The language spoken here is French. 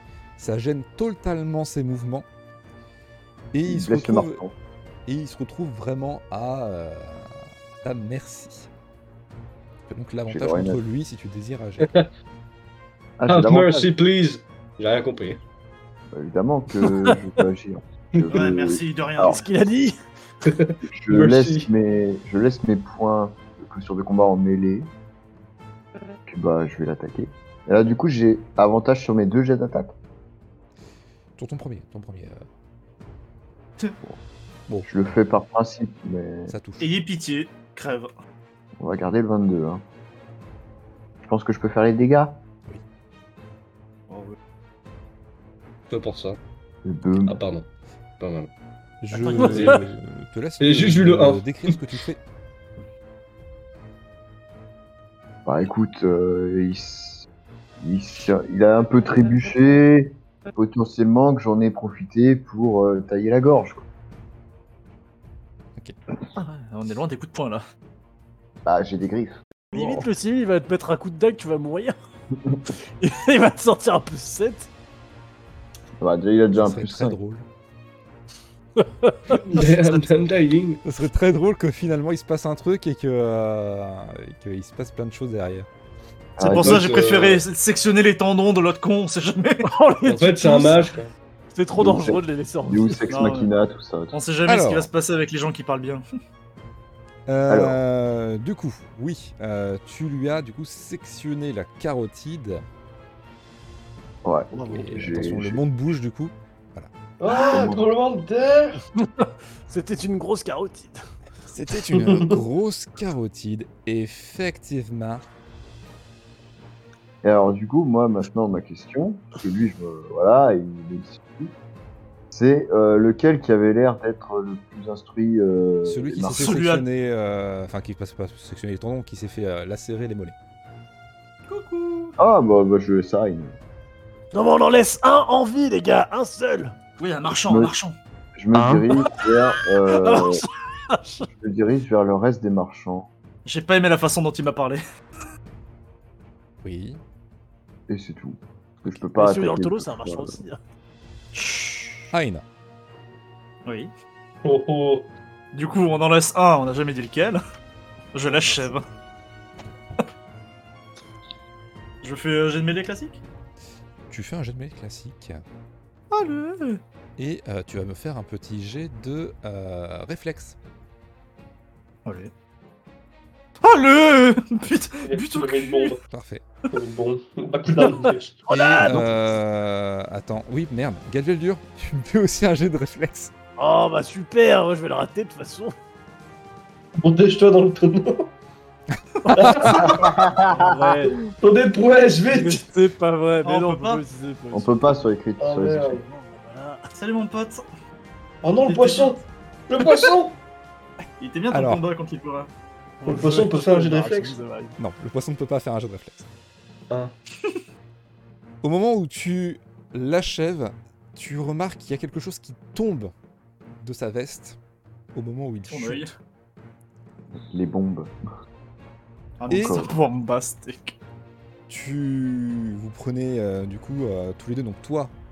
Ça gêne totalement ses mouvements. Et il, se blesse le retrouve, marteau. et il se retrouve vraiment à euh, ta merci. Tu as donc l'avantage rien à contre lui si tu désires agir. Ah, j'ai Have l'avantage, mercy, please! J'ai rien compris. Évidemment que je peux agir. Je, Ouais, merci, de rien. Alors, Qu'est-ce qu'il a dit je Merci. laisse mes, je laisse mes points de- sur le combat en mêlée. Puis bah, je vais l'attaquer. Et là, du coup, j'ai avantage sur mes deux jets d'attaque. Ton, ton premier, ton premier, euh, Je le fais par principe, mais ça touche. Ayez pitié, crève. on va garder le 22. hein. Je pense que je peux faire les dégâts. Pas pour ça. Et boum. Ah, pardon. Pas mal. Je Attends, il- euh, te laisse Et euh, juste, je lui le offre. décrire ce que tu fais. Bah écoute, euh, il, s- il s- il a un peu trébuché, potentiellement que j'en ai profité pour euh, tailler la gorge. quoi. on est loin des coups de poing là. Bah j'ai des griffes. Limite, le civil, il va te mettre un coup de dague, tu vas mourir. il va te sortir un plus 7. Bah déjà il a déjà Ça un serait plus très 5. drôle. I'm dying. Ce serait très drôle que finalement il se passe un truc et que euh, et qu'il se passe plein de choses derrière. C'est Ah, pour écoute, ça que j'ai euh, préféré sectionner les tendons de l'autre con, on sait jamais. On Oh, les En fait, tue c'est un tous. mage, quoi. C'est trop Nous, dangereux de les laisser en vie. Deus Ex Non, ouais. Machina, tout ça. On sait jamais ce qui Alors. va se passer avec les gens qui parlent bien. Euh, Du coup, oui, euh, tu lui as du coup sectionné la carotide. Ouais. Bravo. Et J'ai- attention, le j'ai- monde bouge du coup. Ah, tremblement de terre! C'était une grosse carotide. C'était une grosse carotide, effectivement. Et alors du coup, moi maintenant ma question, parce que lui je me... Voilà, il me dit plus, c'est euh, lequel qui avait l'air d'être le plus instruit euh, Celui des qui s'est marques fait Celui à- sectionner, euh, enfin qui passe pas sectionner les tendons, qui s'est fait euh, lacérer les mollets. Coucou Ah bah, bah je sign. Non, mais on en laisse un en vie, les gars, un seul. Oui, un marchand, Me- un marchand. Je me Hein dirige vers... euh, Alors, je me dirige vers le reste des marchands. J'ai pas aimé la façon dont il m'a parlé. Oui. Et c'est tout. Parce que je peux pas. Monsieur dans le attaquer tonneau, deux Ah, c'est un marchand fois. aussi. hein. Aïna. Oui. Oh oh! Du coup, on en laisse un, on n'a jamais dit lequel. Je l'achève. Je fais euh, j'ai de mêlée classique Tu fais un jet de mêlée classique Allez et euh, tu vas me faire un petit jet de euh, réflexe. Allez Allez Putain Buto Buto cul. une bombe. Parfait. Une bombe. Ah, putain. Oh Et, Ah, euh, attends, oui, merde, Galvel dur, tu me fais aussi un jet de réflexe. Oh, bah super, je vais le rater de toute façon. Protège-toi dans le tonneau. Ouais, Ton prouesse, vite! c'est pas vrai, mais On non, peut pas. c'est pas On peut pas sur les critiques. Ah, sur les merde. échecs. Voilà. Ah, Salut mon pote Oh non, le C'était poisson! Le poisson! Il était bien ton Alors. combat quand il pourra. Le poisson peut faire un jet de réflexe Non, le poisson ne peut pas faire un jet de réflexe. Ah. Au moment où tu l'achèves, tu remarques qu'il y a quelque chose qui tombe de sa veste au moment où il Ton chute. œil. Les bombes. Ah Et- non, ça va pouvoir me bastek. Tu vous prenez euh, du coup euh, tous les deux. Donc toi,